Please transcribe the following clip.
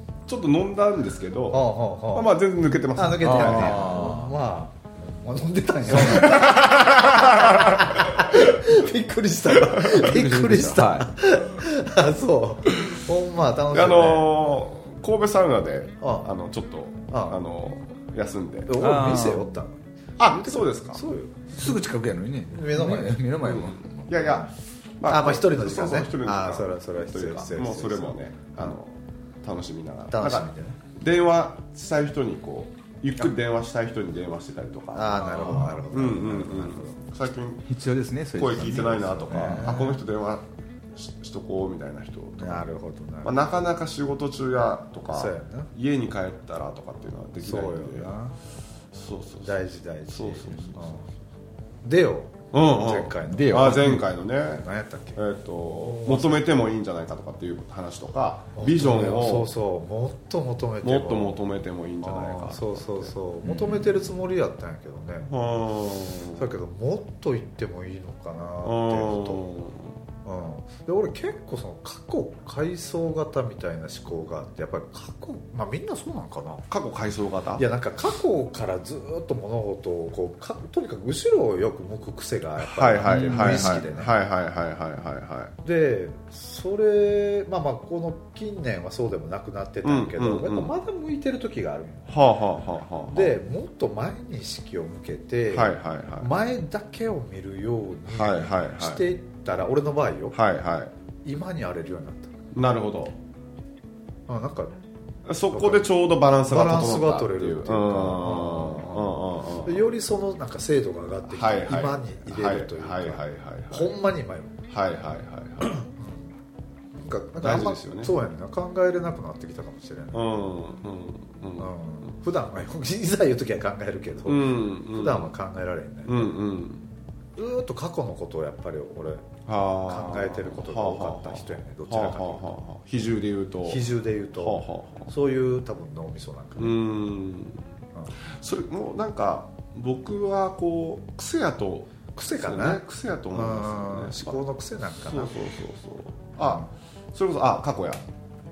ちょっと飲んだんですけど、まあ、おまあ全然抜けてますあ抜けてたねあまあまあ飲んでた んやびっくりしたびっくりした、はあそうほんま楽しい、ね、あのー神戸サウナでああのちょっとああのー休んでおい店おったのあそうですかそうよい、すぐ近くやのにね目の前ね目の前も、いやいやあまあ一人の時間ねそうそう一人の時間あそれはそれは必要必要もうそ必れ要もねあの楽しみながら楽しみなんでかね電話したい人にこうゆっくり電話したい人に電話してたりとかああなるほどなるほど、うんうんうん最近必要ですねそう声う時間聞いねてないなとかあこの人電話ししとこうみたいな人とかなるほどなるほど、まあ、なかなか仕事中やとかそうやな家に帰ったらとかっていうのはできそうないよんでなそうそうそう大事大事そうそうそうそううんでようんうん前回のでよあ前回のね何やったっけえー、と求めてもいいんじゃないかとかっていう話とかビジョンそうをそうもっと求めてもっと求めてもいいんじゃないあかーそうそうそう求めてるつもりやったんやけどね、うだけどもっと言ってもいいのかーなってこんと、うん、で俺結構その過去回想型みたいな思考があってやっぱり過去まあみんなそうなんかな過去回想型いやなんか過去からずっと物事をこうかとにかく後ろをよく向く癖がやっぱはりいあはっいてはいはい無意識でね、はいはいはいはいはいはいでそれまあまあこの近年はそうでもなくなってたけど、うんうんうんやっぱまだ向いてる時があるんよはあはあはあはあでもっと前に意識を向けて、はいはいは前だけを見るようにいはいはいはいしていったら、俺の場合よはいは今に荒れるようになっいなるほどたあなんかそこでちょうどバランスが整ったバランスが取れるっていうかうんうんうんうんよりそのなんか精度が上がってきて、はいはい今に入れるというか、はいはいはいはいほんまに今よはいはいはいはいなんかなんかあんま大事ですよねそうやねんな考えれなくなってきたかもしれない、うんうんうんうん、普段はいざ言う時は考えるけど、うんうん普段は考えられへんね、うんうんずーっと過去のことをやっぱり俺考考えてることが多かった人やねどちらかというとと比重で言うと比重で言うはあはとあはあそういう多分脳みそなんかうーんそれもうなんか僕はこう癖やと癖かそうな、ね癖やとう思んうんですよ思ね考の癖なんそかうなそうそうそうあそれこそあ過去や